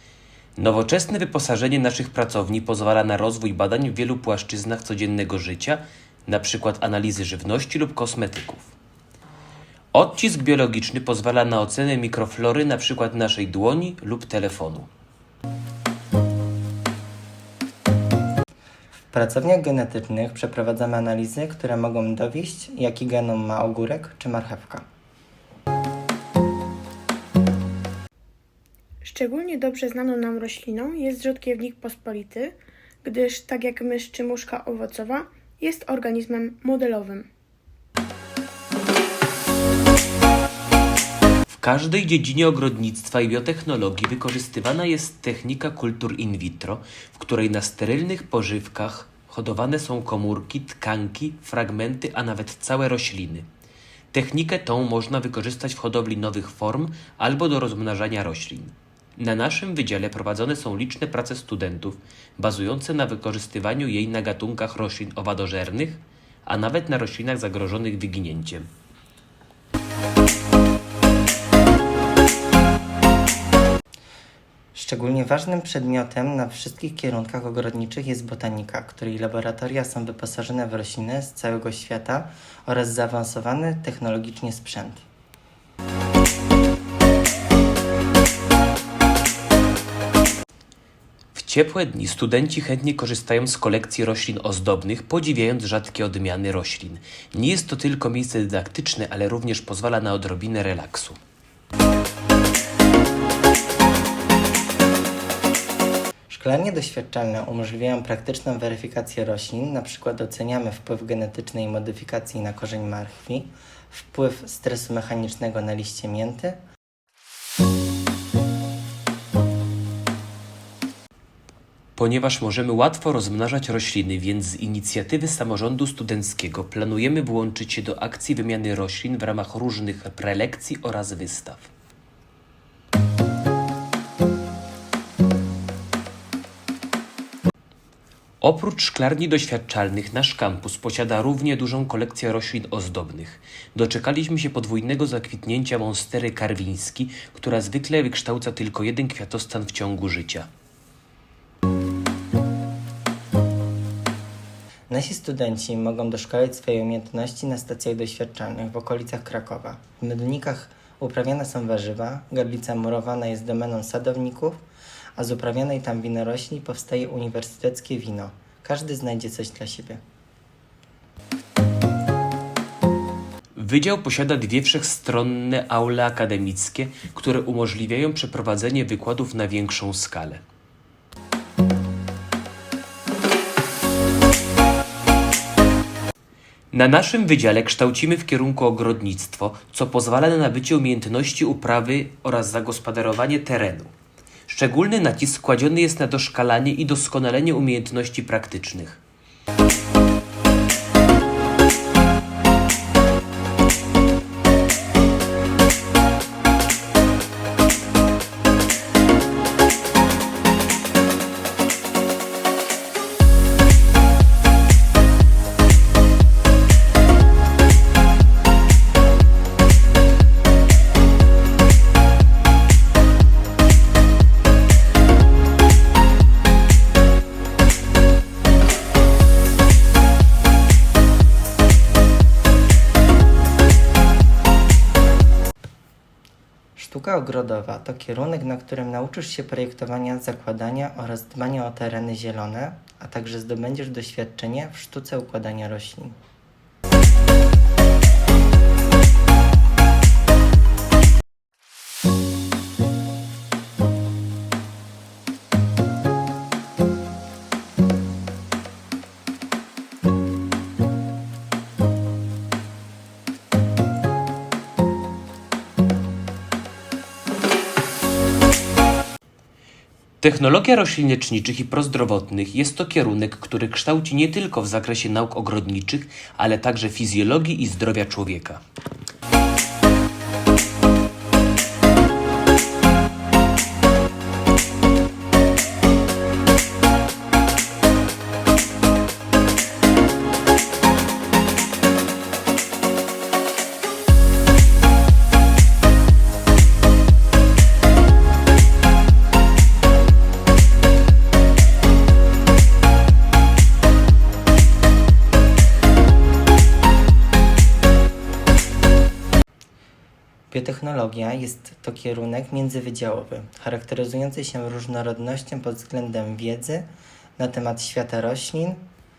Nowoczesne wyposażenie naszych pracowni pozwala na rozwój badań w wielu płaszczyznach codziennego życia, np. analizy żywności lub kosmetyków. Odcisk biologiczny pozwala na ocenę mikroflory np. naszej dłoni lub telefonu. W pracowniach genetycznych przeprowadzamy analizy, które mogą dowieść, jaki genom ma ogórek czy marchewka. Szczególnie dobrze znaną nam rośliną jest rzodkiewnik pospolity, gdyż, tak jak mysz czy muszka owocowa, jest organizmem modelowym. Każdej dziedzinie ogrodnictwa i biotechnologii wykorzystywana jest technika kultur in vitro, w której na sterylnych pożywkach hodowane są komórki, tkanki, fragmenty, a nawet całe rośliny. Technikę tą można wykorzystać w hodowli nowych form albo do rozmnażania roślin. Na naszym wydziale prowadzone są liczne prace studentów bazujące na wykorzystywaniu jej na gatunkach roślin owadożernych, a nawet na roślinach zagrożonych wyginięciem. Szczególnie ważnym przedmiotem na wszystkich kierunkach ogrodniczych jest botanika, której laboratoria są wyposażone w rośliny z całego świata oraz zaawansowany technologicznie sprzęt. W ciepłe dni studenci chętnie korzystają z kolekcji roślin ozdobnych, podziwiając rzadkie odmiany roślin. Nie jest to tylko miejsce dydaktyczne, ale również pozwala na odrobinę relaksu. Szklarnie doświadczalne umożliwiają praktyczną weryfikację roślin, np. oceniamy wpływ genetycznej modyfikacji na korzeń marchwi, wpływ stresu mechanicznego na liście mięty Ponieważ możemy łatwo rozmnażać rośliny, więc z inicjatywy samorządu studenckiego planujemy włączyć się do akcji wymiany roślin w ramach różnych prelekcji oraz wystaw. Oprócz szklarni doświadczalnych, nasz kampus posiada równie dużą kolekcję roślin ozdobnych. Doczekaliśmy się podwójnego zakwitnięcia monstery karwiński, która zwykle wykształca tylko jeden kwiatostan w ciągu życia. Nasi studenci mogą doszkalać swoje umiejętności na stacjach doświadczalnych w okolicach Krakowa. W Mydlnikach uprawiane są warzywa, garlica murowana jest domeną sadowników, a z uprawianej tam winorośli powstaje uniwersyteckie wino. Każdy znajdzie coś dla siebie. Wydział posiada dwie wszechstronne aule akademickie, które umożliwiają przeprowadzenie wykładów na większą skalę. Na naszym wydziale kształcimy w kierunku ogrodnictwo, co pozwala na nabycie umiejętności uprawy oraz zagospodarowanie terenu. Szczególny nacisk kładziony jest na doszkalanie i doskonalenie umiejętności praktycznych. Sztuka ogrodowa to kierunek, na którym nauczysz się projektowania, zakładania oraz dbania o tereny zielone, a także zdobędziesz doświadczenie w sztuce układania roślin. Technologia roślin leczniczych i prozdrowotnych jest to kierunek, który kształci nie tylko w zakresie nauk ogrodniczych, ale także fizjologii i zdrowia człowieka. Biotechnologia jest to kierunek międzywydziałowy, charakteryzujący się różnorodnością pod względem wiedzy na temat świata roślin,